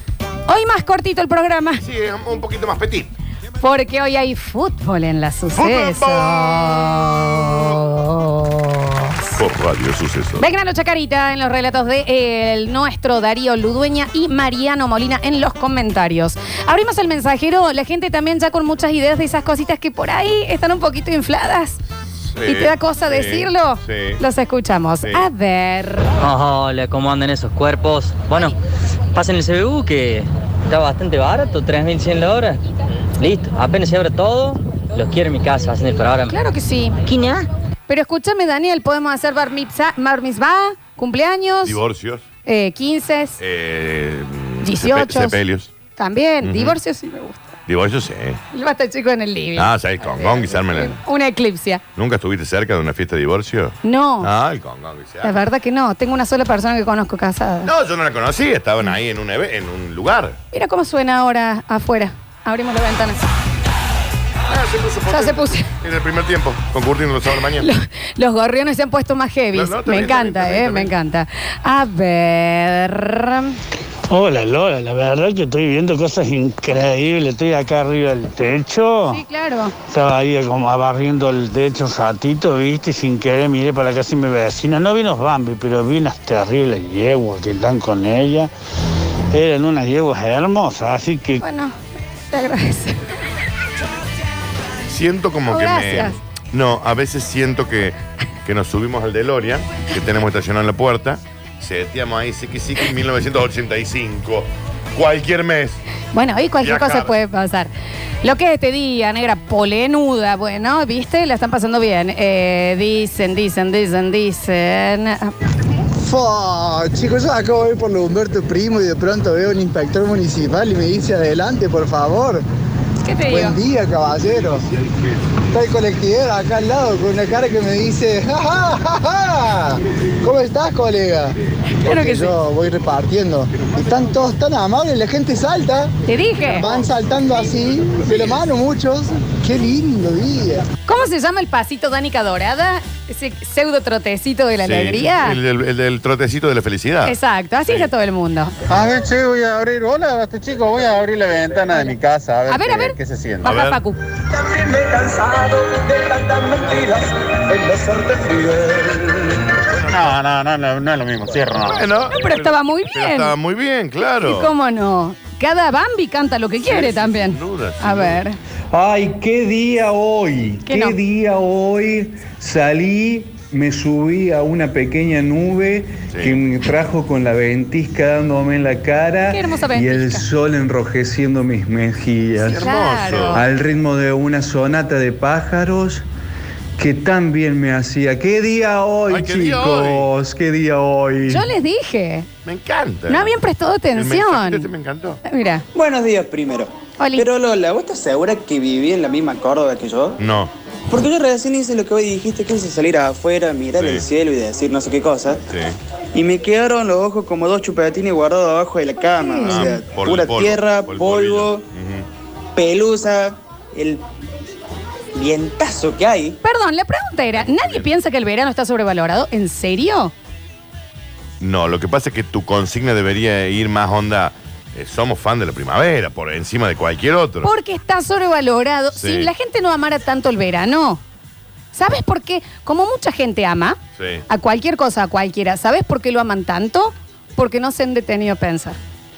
Hoy más cortito el programa. Sí, es un poquito más petit. Porque hoy hay fútbol en la sucesos. Por radio suceso. Belgrano Chacarita en los relatos de eh, el nuestro Darío Ludueña y Mariano Molina en los comentarios. Abrimos el mensajero, la gente también ya con muchas ideas de esas cositas que por ahí están un poquito infladas. Sí, ¿Y te da cosa sí, decirlo? sí. Los escuchamos. Sí. A ver. Hola, ¿cómo andan esos cuerpos? Bueno, pasen el CBU que está bastante barato, 3.100 la hora. Listo, apenas se abre todo, los quiero en mi casa, hacen el programa. Claro que sí. ¿Quién es? Pero escúchame, Daniel, podemos hacer bar mitzvah, bar mitzvah, cumpleaños, Divorcios. eh, 15, Eh, 18. sepe- Sepelios. también, Ujú. divorcios sí me gusta. Divorcios, sí. El basta chico en el living. Ah, sí, el congón que se arma en la- Una eclipsia. ¿Nunca estuviste cerca de una fiesta de divorcio? No, Ah, el congón que se la arma. verdad que no. Tengo una sola persona que conozco casada. No, yo no la conocí. Estaban ahí en un, eve- en un lugar. Mira cómo suena ahora afuera. Abrimos la ventana. Ah, se puso Ya potente. se puso. En el primer tiempo, concurriendo los sábados de la mañana. Los, los gorriones se han puesto más heavy. No, no, está me bien, encanta, está bien, está bien, eh, me está bien. encanta. A ver. Hola Lola, la verdad que estoy viendo cosas increíbles. Estoy acá arriba del techo. Oh. Sí, claro. Estaba ahí como barriendo el techo un ratito, viste, y sin querer miré para acá sin mi vecina. No vi unos Bambi, pero vi unas terribles yeguas que están con ella. Eran unas yeguas hermosas, así que Bueno, te agradezco. Siento como Oh, que gracias. me. No, a veces siento que, que nos subimos al DeLorean, que tenemos estacionado en la puerta, seteamos ahí Siki Siki 1985. Cualquier mes. Bueno, hoy cualquier Viajar. cosa puede pasar. Lo que es este día, negra polenuda, bueno, ¿viste? La están pasando bien. Eh, dicen, dicen, dicen, dicen. Ah, Fua, chicos, yo acabo de ir por lo Humberto Primo y de pronto veo un inspector municipal y me dice adelante, por favor. ¿Qué te digo? Buen día, caballero. Está el colectivero acá al lado con una cara que me dice, "Ja, ja, ja, ja. ¿Cómo estás, colega? Claro Porque que sí. yo voy repartiendo. Y Están todos tan amables, la gente salta. Te dije. Van saltando así, de la mano muchos. Qué lindo día. ¿Cómo se llama el pasito Dánica Dorada? Ese pseudo trotecito de la Sí, alegría. El, del- el del trotecito de la felicidad. Exacto, así Sí. está todo el mundo. A ver, Ah, che, voy a abrir. Hola, este chico, voy a abrir la ventana de mi casa. A ver, A ver, qué, a ver. qué se siente. A Baja ver. Facu. También me he cansado de tantas mentiras en no serte fiel. No, no, no, no, no es lo mismo. Cierro, no. Bueno, pero estaba muy bien. estaba muy bien, claro. ¿Y cómo no? Cada Bambi canta lo que quiere sí, también. sin duda, sin A duda. ver. Ay, qué día hoy, Que qué, no. día hoy. Salí, me subí a una pequeña nube Sí. que me trajo con la ventisca dándome en la cara Qué hermosa y el ventisca. sol enrojeciendo mis mejillas. Hermoso. Claro. Al ritmo de una sonata de pájaros que tan bien me hacía. Qué día hoy, Ay, qué chicos, día qué día hoy. Yo les dije. Me encanta. No habían prestado El mensaje este atención. me encantó. Mira. Buenos días primero. Oli. Pero Lola, ¿vos estás segura que viví en la misma Córdoba que yo? No. Porque yo recién hice lo que hoy dijiste, que es salir afuera, mirar Sí. el cielo y decir no sé qué cosa. Sí. Y me quedaron los ojos como dos chupetines guardados abajo de la cama. O sea, Ah, por el pura polvo, tierra, por el polvillo. polvo, Ujú. pelusa, el vientazo que hay. Perdón, la pregunta era, ¿nadie piensa que el verano está sobrevalorado? ¿En serio? No, lo que pasa es que tu consigna debería ir más onda. eh, somos fan de la primavera, por encima de cualquier otro. Porque está sobrevalorado. Sí. Si la gente no amara tanto el verano, ¿sabes por qué? Como mucha gente ama Sí. a cualquier cosa, a cualquiera, ¿sabes por qué lo aman tanto? Porque no se han detenido a pensar.